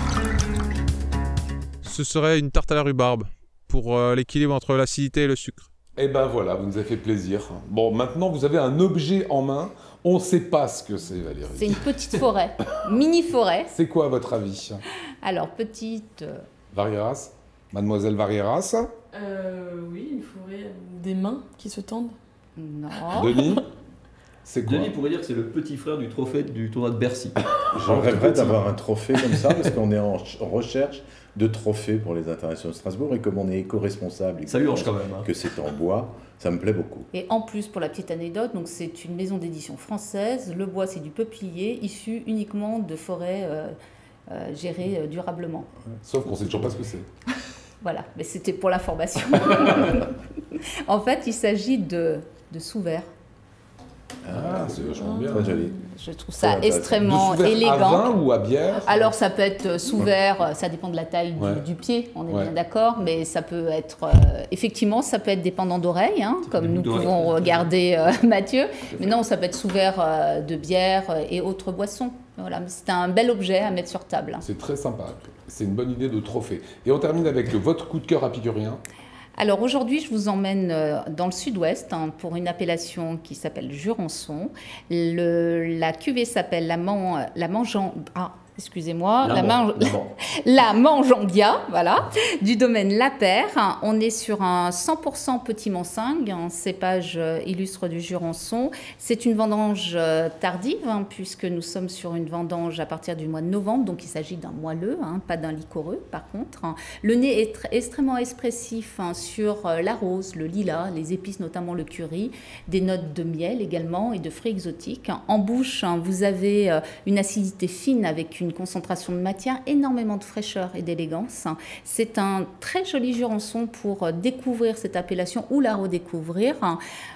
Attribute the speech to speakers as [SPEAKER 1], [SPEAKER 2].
[SPEAKER 1] Ce serait une tarte à la rhubarbe pour euh, l'équilibre entre l'acidité et le sucre.
[SPEAKER 2] Et eh ben voilà, vous nous avez fait plaisir. Bon, maintenant vous avez un objet en main. On ne sait pas ce que c'est, Valérie.
[SPEAKER 3] C'est une petite forêt, mini forêt.
[SPEAKER 2] C'est quoi à votre avis?
[SPEAKER 3] Alors, petite. Euh,
[SPEAKER 2] Varieras Mademoiselle Varieras?
[SPEAKER 4] Euh, Oui, une forêt des mains qui se tendent.
[SPEAKER 3] Non.
[SPEAKER 2] Denis? C'est quoi?
[SPEAKER 5] Denis pourrait dire que c'est le petit frère du trophée du tournoi de Bercy.
[SPEAKER 6] Je rêverais d'avoir un trophée comme ça parce qu'on est en recherche de trophées pour les internationaux de Strasbourg et comme on est éco-responsable
[SPEAKER 5] ça quand même hein.
[SPEAKER 6] que c'est en bois, ça me plaît beaucoup.
[SPEAKER 3] Et en plus, pour la petite anecdote, donc c'est une maison d'édition française. Le bois, c'est du peuplier issu uniquement de forêts euh, euh, gérées euh, durablement.
[SPEAKER 2] Sauf qu'on sait toujours pas ce que c'est.
[SPEAKER 3] voilà, mais c'était pour l'information. en fait, il s'agit de, de sous-verts.
[SPEAKER 2] Ah, c'est vachement bien. Très
[SPEAKER 3] joli. Je trouve ça extrêmement élégant. À
[SPEAKER 2] vin ou à bière
[SPEAKER 3] Alors ça peut être euh, sous verre, euh, ça dépend de la taille du, pied, on est bien d'accord, mais ça peut être euh, effectivement ça peut être dépendant d'oreilles, hein, comme nous pouvons regarder Mathieu. Mais non, ça peut être sous verre de bière et autres boissons. Voilà, c'est un bel objet à mettre sur table.
[SPEAKER 2] C'est très sympa. C'est une bonne idée de trophée. Et on termine avec votre coup de cœur apicurien.
[SPEAKER 3] Alors aujourd'hui, je vous emmène euh, dans le sud-ouest hein, pour une appellation qui s'appelle Jurançon. la cuvée s'appelle la, man, la. Ah, excusez-moi, la,
[SPEAKER 5] La man- la
[SPEAKER 3] Manjandia, voilà, du domaine La Paire. On est sur un 100% petit Mansingue, un cépage euh, illustre du Jurançon. C'est une vendange euh, tardive, hein, puisque nous sommes sur une vendange à partir du mois de novembre, donc il s'agit d'un moelleux, hein, pas d'un liquoreux par contre. Le nez est tr- extrêmement expressif hein, sur euh, la rose, le lilas, les épices, notamment le curry, des notes de miel également et de fruits exotiques. En bouche, hein, vous avez une acidité fine avec une concentration de matière, énormément de fraîcheur et d'élégance. C'est un très joli jurançon pour euh, découvrir cette appellation ou la redécouvrir.